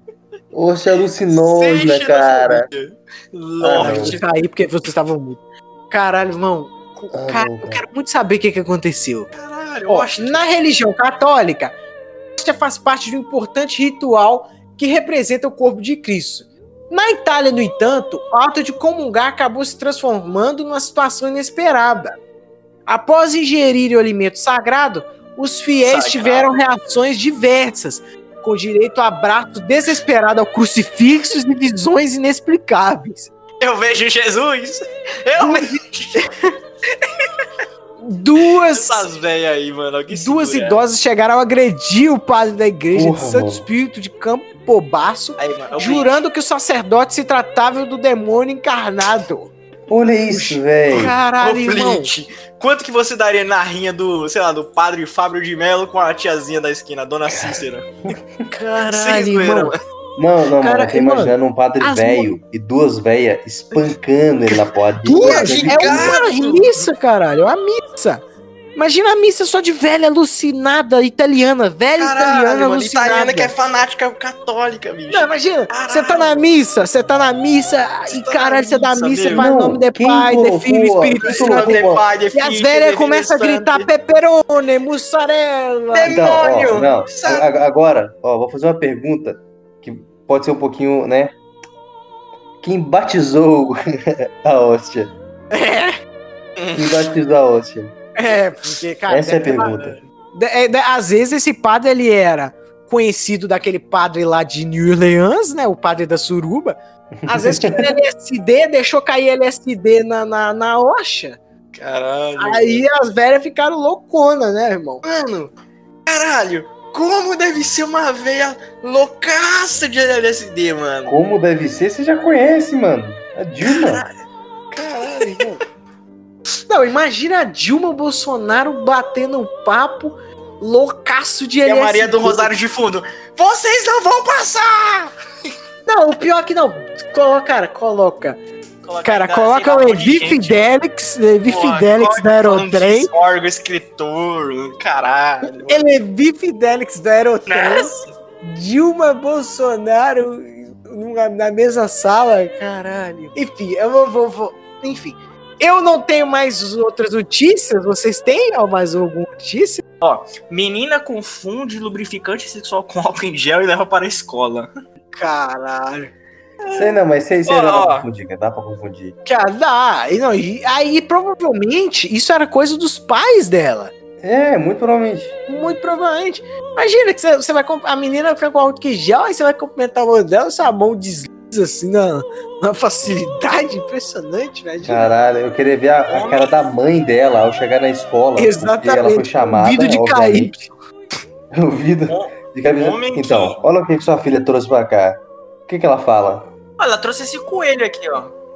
Oxe, alucinógena, Sem cara. xenofobia. Eu Lorde. saí porque vocês estavam muito. Caralho, irmão. co- Ah, Cara, não, eu quero muito saber o que, que aconteceu. Caralho, Ó, hóstia. na religião católica, a hóstia faz parte de um importante ritual que representa o corpo de Cristo. Na Itália, no entanto, o ato de comungar acabou se transformando numa situação inesperada. Após ingerir o alimento sagrado, os fiéis Sagrado. tiveram reações diversas, com direito a abraço desesperado ao crucifixos e visões inexplicáveis. Eu vejo Jesus. Eu vejo Duas, essas velhas aí, mano. Alguém duas segura. idosas chegaram a agredir o padre da igreja Porra, de Santo mano. Espírito de Campobaço, Aí, mano, é eu jurando que o sacerdote se tratava do demônio encarnado. Olha isso, velho. Caralho, irmão. Conflite. Quanto que você daria na rinha do, sei lá, do padre Fábio de Mello com a tiazinha da esquina, a dona Cícera? Caralho, Sem zoeira, irmão. mano. Não, não, Cara, mano. Eu tô e, mano, imaginando um padre as velho e duas velhas espancando ele na porta. Duas? Ele- É uma missa, caralho. É uma missa. Imagina a missa só de velha alucinada italiana. Velha italiana Caralho, mano. alucinada. Italiana que é fanática católica, bicho. Não, imagina, Caralho. você tá na missa, você tá na missa, Você e tá caralho, na você dá a missa, missa, meu. vai em Não, nome de quem Pai, de colocou Filho e a- Espírito quem Não, Santo. colocou de pai, de E as filho, velhas de começam a restante. gritar peperone, mussarela. Tem- Então, ó, Demônio! não. Sabe? a- a- Agora, ó, vou fazer uma pergunta que pode ser um pouquinho, né? Quem batizou a hóstia? Quem batizou a hóstia? É, porque, cara... Essa é a deve ter- pergunta. de- é, de- às vezes esse padre, ele era conhecido daquele padre lá de New Orleans, né, o padre da suruba. Às vezes tinha LSD, deixou cair LSD na, na, na oxa. Caralho. Aí as velhas ficaram louconas, né, irmão? Mano, caralho. Como deve ser uma veia loucaça de LSD, mano. Como deve ser, você já conhece, mano. A Dilma. Caralho, irmão. Não, imagina a Dilma Bolsonaro batendo um papo loucaço de E a LSD. Maria do Rosário de fundo. Vocês não vão passar! Não, o pior é que não. Coloca, cara, coloca. Coloca Cara, ainda, sei coloca lá, o um monte de Levi gente. Fidelix, Levi Porra, Fidelix coloca da falando de Aerotrem. Sorgo, escritor, caralho. é Levi Fidelix da Aerotrem. Nossa, Dilma Bolsonaro numa- na mesma sala, caralho. Enfim, eu vou, vou- vou- Enfim. Eu não tenho mais outras notícias. Vocês têm mais alguma notícia? Menina confunde lubrificante sexual com álcool em gel e leva para a escola. Caralho. Sei não, mas sei, sei Ó, dá ó. pra confundir, cara. Dá pra confundir. Cara, dá. E, não, e aí, provavelmente, isso era coisa dos pais dela. É, muito provavelmente. Muito provavelmente. Imagina que você- você vai. comp- A menina fica com álcool em gel, aí você vai cumprimentar a mão dela, sua mão desliza assim na, na facilidade. Impressionante, velho. Caralho, eu queria ver a, a cara da mãe dela ao chegar na escola. porque Ela foi Exatamente. chamada. Ouvido de cair. obviamente. Ouvido de cabeça. Um Homem que- Então, olha o que que sua filha trouxe pra cá. O que, que ela fala? Olha, ela trouxe esse coelho aqui, ó.